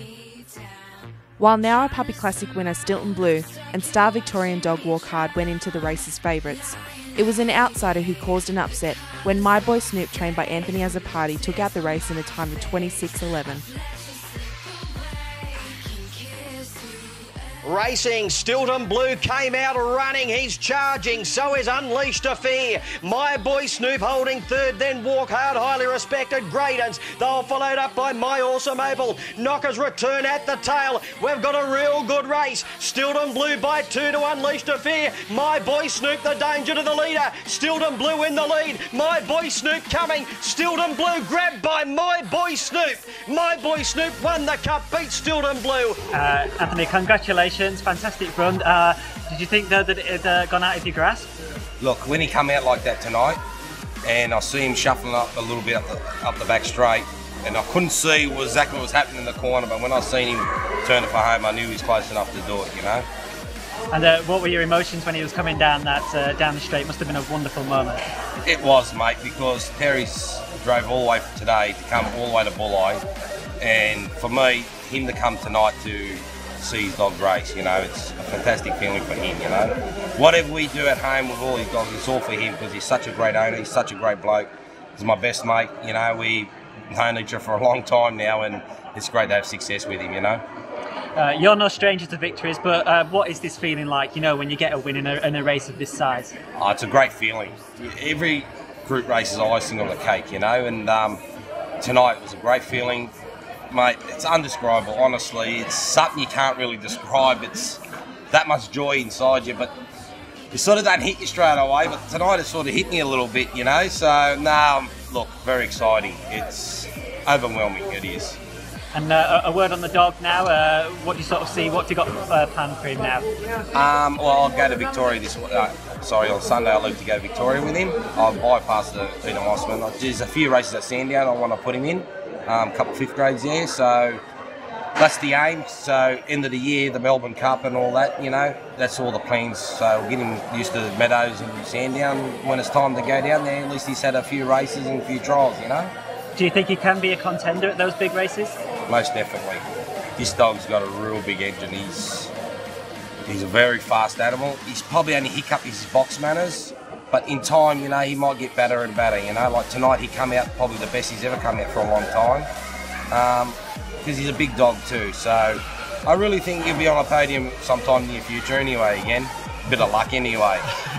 While Nowra Puppy Classic winner Stilton Blue and star Victorian dog Walk Hard went into the race's favourites, it was an outsider who caused an upset when My Boy Snoop, trained by Anthony Azzopardi, took out the race in a time of 26.11. Racing, Stilton Blue came out running. He's charging. So is Unleashed a Fear. My boy Snoop holding third. Then Walk Hard, highly respected. Gradens. They'll followed up by My Awesome Apple. Knockers return at the tail. We've got a real good race. Stilton Blue by two to Unleashed a Fear. My boy Snoop the danger to the leader. Stilton Blue in the lead. My boy Snoop coming. Stilton Blue grabbed by My boy Snoop. My boy Snoop won the cup. Beat Stilton Blue. Uh, Anthony, congratulations congratulations, fantastic run. Uh, did you think though that it had uh, gone out of your grasp? Look, when he come out like that tonight, and I see him shuffling up a little bit up the, up the back straight, and I couldn't see what exactly what was happening in the corner, but when I seen him turn it for home, I knew he was close enough to do it, you know. And uh, what were your emotions when he was coming down that uh, down the straight? Must have been a wonderful moment. It was, mate, because Terry's drove all the way today to come all the way to Bulli, and for me, him to come tonight to see his dog race. You know, it's a fantastic feeling for him. You know, whatever we do at home with all his dogs, it's all for him because he's such a great owner. He's such a great bloke. He's my best mate. You know, we've known each other for a long time now, and it's great to have success with him. You know. Uh, you're no stranger to victories, but uh, what is this feeling like? You know, when you get a win in a, in a race of this size. Oh, it's a great feeling. Every group race is icing on the cake, you know, and um, tonight was a great feeling mate, it's undescribable, honestly. It's something you can't really describe. It's that much joy inside you, but it sort of don't hit you straight away. But tonight it sort of hit me a little bit, you know. So, no, look, very exciting. It's overwhelming, it is. And uh, a word on the dog now. Uh, what do you sort of see? What do you got uh, planned for him now? Um, well, I'll go to Victoria this. Uh, sorry, on Sunday I'll leave to go to Victoria with him. I'll bypass the Peter Mossman. There's a few races at Sandown I want to put him in um, a couple of fifth grades there. So that's the aim. So end of the year, the Melbourne Cup and all that, you know, that's all the plans. So we'll get him used to the meadows and Sandown. When it's time to go down there, at least he's had a few races and a few trials, you know. Do you think he can be a contender at those big races? Most definitely. This dog's got a real big engine. He's he's a very fast animal. He's probably only hiccuped his box manners but in time, you know, he might get better and better. You know, like tonight, he come out probably the best he's ever come out for a long time because um, he's a big dog too. So I really think he'll be on a podium sometime in the near future. Anyway, again, bit of luck anyway.